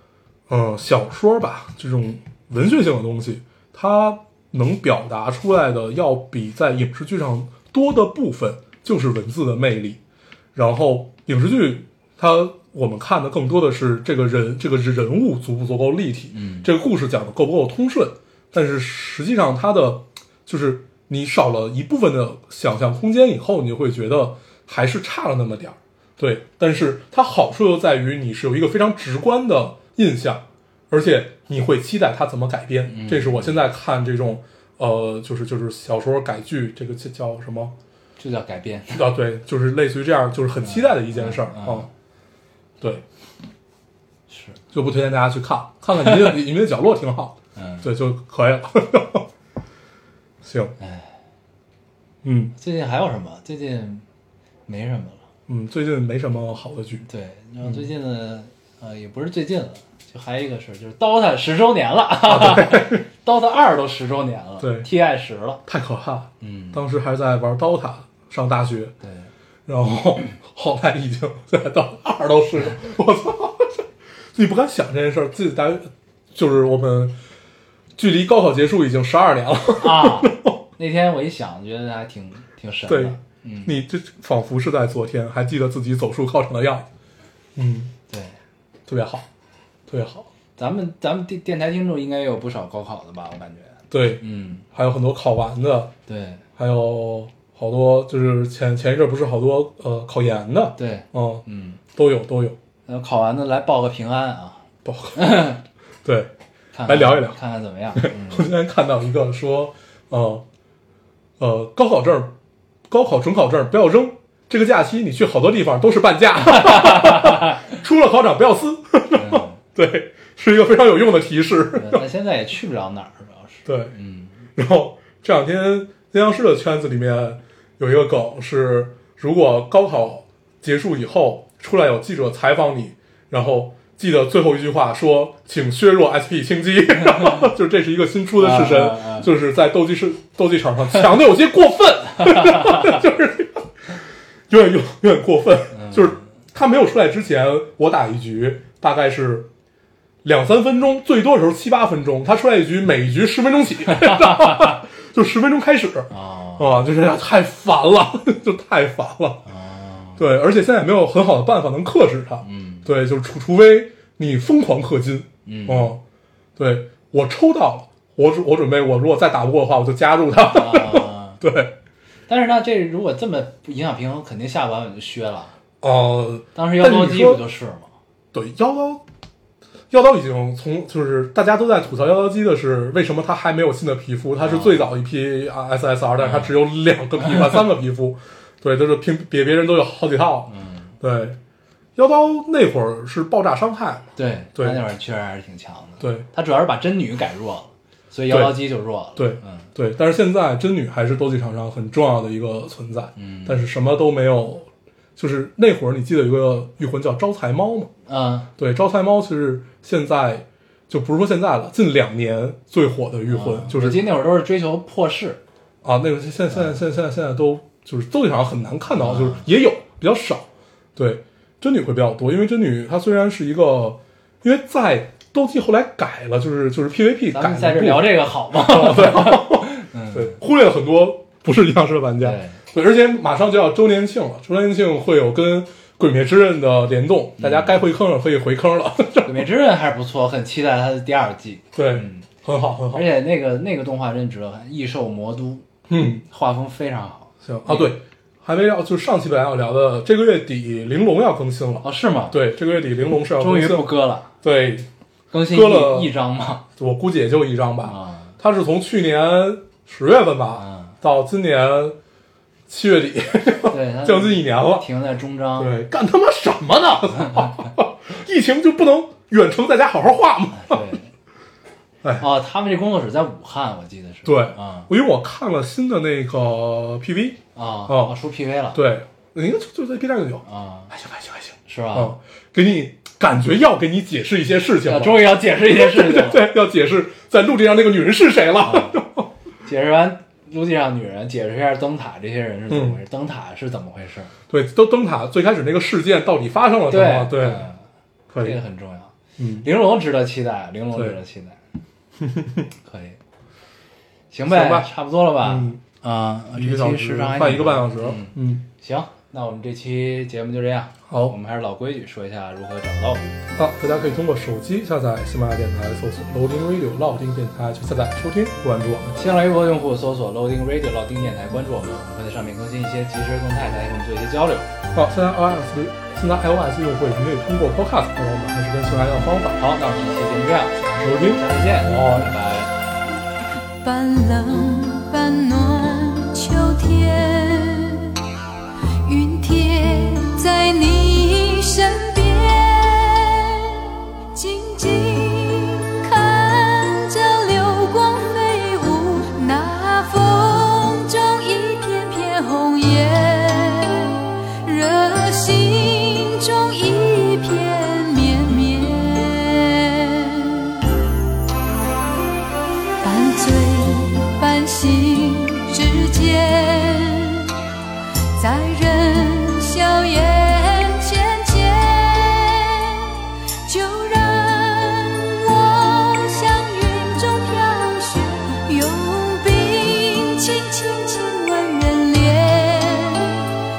呃，小说吧，这种文学性的东西，它能表达出来的，要比在影视剧上多的部分就是文字的魅力。然后影视剧它我们看的更多的是这个人这个人物足不足够立体，嗯这个故事讲的够不够通顺，但是实际上它的就是你少了一部分的想象空间以后，你就会觉得还是差了那么点儿。对，但是它好处就在于你是有一个非常直观的印象，而且你会期待它怎么改编。这是我现在看这种呃，就是就是小说改剧，这个叫叫什么？就叫改编。啊，对，就是类似于这样，就是很期待的一件事儿嗯嗯啊。对，是，就不推荐大家去看，看看你的你们的角落挺好，嗯，对就可以了。 行，嗯最近还有什么？最近没什么了。嗯，最近没什么好的剧，对，然后最近的、嗯呃也不是最近了，就还有一个事儿，就是 DOTA 十周年了、d o t a 二都十周年了，啊对，TI 十了，太可怕了。嗯，当时还在玩 DOTA，上大学，对，然后 后来已经在到二都是，我操！ 你不敢想这件事儿，自己大就是我们距离高考结束已经十二年了， 啊，那天我一想，觉得还挺挺神对的，嗯，你这仿佛是在昨天，还记得自己走出考场的样子，嗯，对，特别好，特别好，咱们咱们电电台听众应该也有不少高考的吧，我感觉，对，嗯，还有很多考完的，对还有好多就是前前一阵儿不是好多呃考研的，对，嗯，嗯，都有都有，然后考完的来报个平安啊，不好，对，看看来聊一聊看看怎么样，嗯我今天看到一个说，呃，呃，高考证、高考准考证不要扔，这个假期你去好多地方都是半价， 出了考场不要撕。嗯对，是一个非常有用的提示。对但现在也去不了哪儿，主要是，对，嗯，然后这两天阴阳师的圈子里面有一个梗是，如果高考结束以后出来有记者采访你，然后记得最后一句话说：“请削弱 SP 清机。” 就是这是一个新出的式啊啊啊神， 就是在斗技市斗技场上强的有些过分， 就是有点有有点过分。嗯 就是他没有出来之前，我打一局大概是两三分钟，最多的时候七八分钟。他出来一局，每一局十分钟起，就十分钟开始啊啊，就是 太烦了，就太烦了。啊，对，而且现在也没有很好的办法能克制它。嗯对，就是除除非你疯狂氪金，嗯嗯，对我抽到了，我准我准备我如果再打不过的话，我就加入他。啊， 对，但是呢，这如果这么不影响平衡，肯定下晚晚就削了。呃，当时幺但多你鸡说不就是吗？对，妖刀，妖刀已经从就是大家都在吐槽妖刀机的是为什么它还没有新的皮肤，它是最早一批啊 SSR，嗯但是它只有两个皮 肤，三个皮肤，对，就是拼比别人都有好几套。嗯，对，妖刀那会儿是爆炸伤害，对，对他那会儿确实还是挺强的。，对他主要是把真女改弱了，所以幺多鸡就弱了。对嗯对，但是现在真女还是斗技场上很重要的一个存在，嗯，但是什么都没有。就是那会儿，你记得有一个御魂叫招财猫吗？嗯对，招财猫其实现在就不是说现在了，近两年最火的御魂、嗯就是我记得那会儿都是追求破事，啊，那个现现在现在现在现在都就是斗地场很难看到，啊就是也有比较少，对，真女会比较多，因为真女她虽然是一个，因为在斗技后来改了，就是就是 PVP 咱改们在这儿了部聊分，这个好 吗？对，忽略了很多不是阴阳师的玩家，对，对，而且马上就要周年庆了，周年庆会有跟《鬼灭之刃》的联动，大嗯家该回坑了可以回坑了， 鬼灭之刃还是不错，很期待它的第二季。对，嗯，很好很好而，且那个那个动画真值得看，《异兽魔都》嗯，画风非常好。行啊，对，还没聊，就是上期本来要聊的，这个月底玲珑要更新了，哦，是吗？对，这个月底玲珑是要终更于新不了，割了，对，更新割了一一章吗？我估计也就一张吧，啊，它是从去年十月份嗯吧，到今年七月底，对，它 将近一年了，停在中章。对，干他妈什么呢？ 疫情就不能远程在家好好画吗？对，哎哦，他们这工作室在武汉，我记得是。对啊，因为我看了新的那个 PV，啊啊，哦出 PV 了。对，应该就就在 B 站就有，啊，还行还行还行，是吧？嗯，给你感觉要给你解释一些事情啊了，终于要解释一些事情了。 对，要解释在陆地上那个女人是谁了。啊解释完陆地上女人，解释一下灯塔这些人是怎么回嗯事，灯塔是怎么回事？ 对，都灯塔最开始那个事件到底发生了什么？嗯对，嗯可这以个，很重要。嗯，玲珑值得期待，玲珑对值得期待。 可以，行行呗，吧差不多了吧嗯？啊，一个这小期时时长还快挺一个半小时长嗯，嗯，行，那我们这期节目就这样。我好，们还是老规矩，说一下如何找到我们。那大家可以通过手机下载喜马拉雅电台，搜索 Loading Radio 老丁电台去下载收听，关注我们。新浪微博用户搜索 Loading Radio 老丁电台，关注我们，我们会在上面更新一些即时动态，大家跟我们做一些交流。好，现在 iOS 现在 iOS 用户也可以通过 Podcast 和我们，还是跟喜马拉雅的方法好，那我们这期节目这样，收听。下期见，哦拜拜。半冷半暖，秋天，云贴在你身边，静静看着流光飞舞，那风中一片片红叶，热心中一片绵绵。半醉半醒之间，在人笑眼浅浅，就让我像云中飘雪，用冰轻轻轻